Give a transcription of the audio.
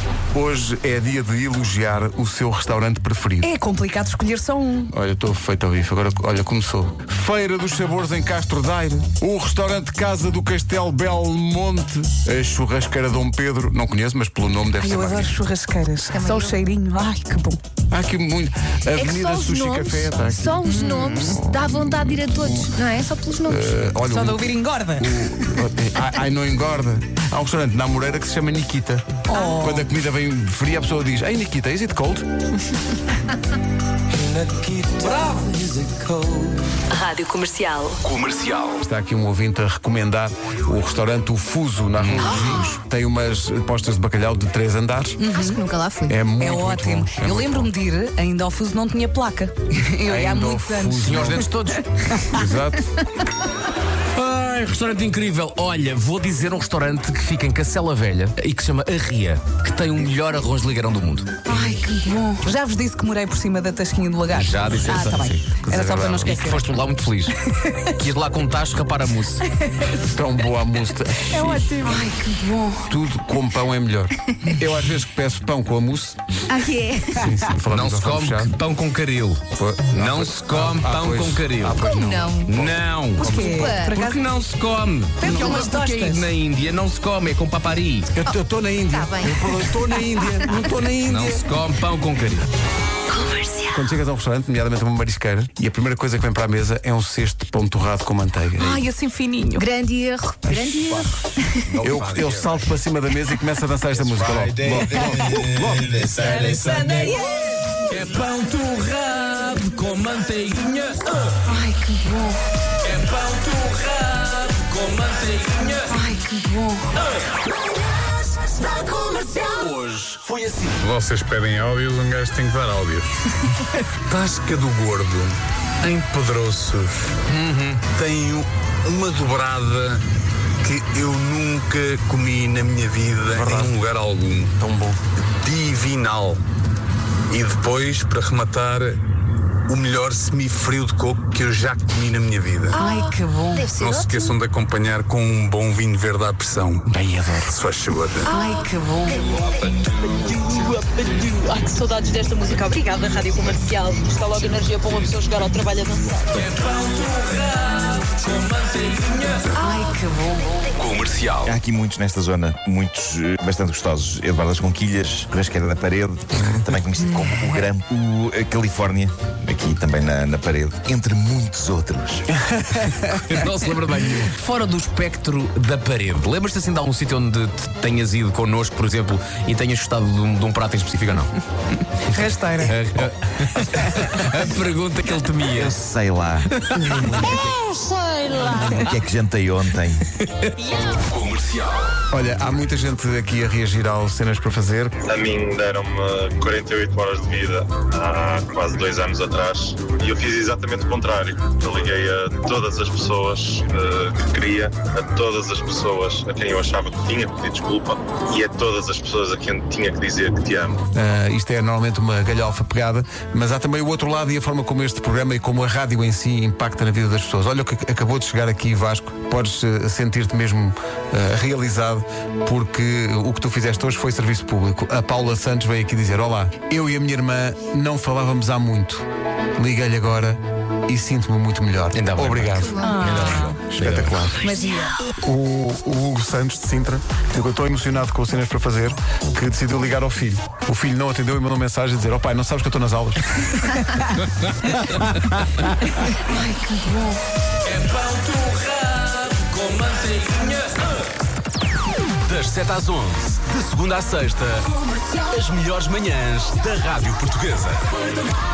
Hoje é dia de elogiar o seu restaurante preferido. É complicado escolher só um. Olha, estou feito ao bife. Agora, olha, começou. Feira dos Sabores em Castro Daire. O restaurante Casa do Castelo Belmonte. A churrasqueira Dom Pedro. Não conheço, mas pelo nome deve Ai, ser eu adoro magnífico. churrasqueiras. Só o cheirinho. Ai, que bom. Há aqui muito. É que só Avenida os Sushi nomes, Café. tá? Está aqui. só os nomes dá vontade de ir a todos, não é? Só pelos nomes. Eh, olha, Só um- de ouvir engorda. Ai, ai, não engorda. Há um restaurante na Moreira que se chama Nikita. Quando a comida vem fria, a pessoa diz: Ei, Nikita, is it cold? Rádio Comercial. Está aqui um ouvinte a recomendar o restaurante O Fuso na Rua dos Vinhos. Tem umas postas de bacalhau de três andares. Acho que nunca lá fui. É muito É muito ótimo. bom. É eu muito lembro-me de ir, ainda ao fuso não tinha placa. Eu ia há Ainda ao muitos fuso. anos. Tinha os dentes todos. bom. Exato. Ai, restaurante incrível. Olha, vou dizer um restaurante que fica em Cacela Velha e que se chama Arria, que tem o melhor arroz de ligarão do mundo. Ai, que bom. Já vos disse que morei por cima da tasquinha do lagarto. Já disseste, assim. Ah, tá bem. sim. é Era só para não E que esquecer. foste lá muito feliz. que ias lá com um tacho rapar a mousse. Tão boa a mousse. É ótimo. Ai, que bom. Tudo com pão é melhor. Eu às vezes que peço pão com a mousse. Ah, que é? Sim, sim. falar Não no se microfone come fechado. pão com caril. Pô, Não pois- se come ah, pão pois- com caril. ah, pois Como não. não? Não. Porquê? Desculpa. é? Por acaso, Porque não se come. Tem Porque umas porque é tostas. na Índia não se come, é com papari. Eu estou na Índia. Tá bem. Eu estou na Índia. Não estou na Índia. Não se come pão com caril. Quando chegas a um restaurante, nomeadamente a uma marisqueira, e a primeira coisa que vem para a mesa é um cesto de pão torrado com manteiga. Ai, assim fininho. Grande erro. Grande erro. Eu, eu salto para cima da mesa e começo a dançar esta música. Logo, logo, logo, logo. É pão torrado com manteiguinha. Ai, que bom. É pão torrado com manteiguinha. Ai, que bom. Vocês pedem áudios, um gajo tem que dar áudios. Tasca do Gordo, em Pedroços, Uhum. tem u- uma dobrada que eu nunca comi na minha vida em um lugar algum. Tão bom. Divinal. E depois, para rematar, o melhor semifrio de coco que eu já comi na minha vida. Ai, que bom. Deve ser Não se ótimo. esqueçam de acompanhar com um bom vinho verde à pressão. Bem, adoro. Se faz favor. Ai, que bom. Ai, que saudades desta música. Obrigada, Rádio Comercial. Está logo energia para uma pessoa chegar ao trabalho a dançar. Ai, que bom. Há aqui muitos nesta zona, muitos eh, bastante gostosos. Eduardo das Conquilhas, Rasqueira da Parede, também conhecido como o Grampo, o eh, Califórnia, aqui também na, na parede, entre muitos outros. Não se lembra bem nenhum. Fora do espectro da parede, lembras-te assim de algum sítio onde te tenhas ido connosco, por exemplo, e tenhas gostado de um, de um prato em específico ou não? Rasteira. A, a- a pergunta que ele temia. Eu sei lá. Eu sei lá. O que é que jantei ontem? Olha, há muita gente aqui a reagir ao cenas para fazer. A mim deram-me 48 horas de vida há quase dois anos atrás e eu fiz exatamente o contrário. Eu liguei a todas as pessoas eh, que queria, a todas as pessoas a quem eu achava que tinha que pedir desculpa e a todas as pessoas a quem tinha que dizer que te amo. Ah, isto é normalmente uma galhofa pegada, mas há também o outro lado e a forma como este programa e como a rádio em si impacta na vida das pessoas. Olha o que acabou de chegar aqui, Vasco. Podes eh, sentir-te mesmo ah, realizado, porque o que tu fizeste hoje foi serviço público. A Paula Santos veio aqui dizer: Olá, eu e a minha irmã não falávamos há muito. Liguei-lhe agora e sinto-me muito melhor. Ainda bem, Obrigado. Ah, Espetacular. Magia. O, o Hugo Santos de Sintra, eu estou emocionado com as cenas para fazer, que decidiu ligar ao filho. O filho não atendeu e mandou mensagem a dizer: Ó pai, não sabes que eu estou nas aulas? Das 7 às 11, de segunda à sexta, as melhores manhãs da Rádio Portuguesa.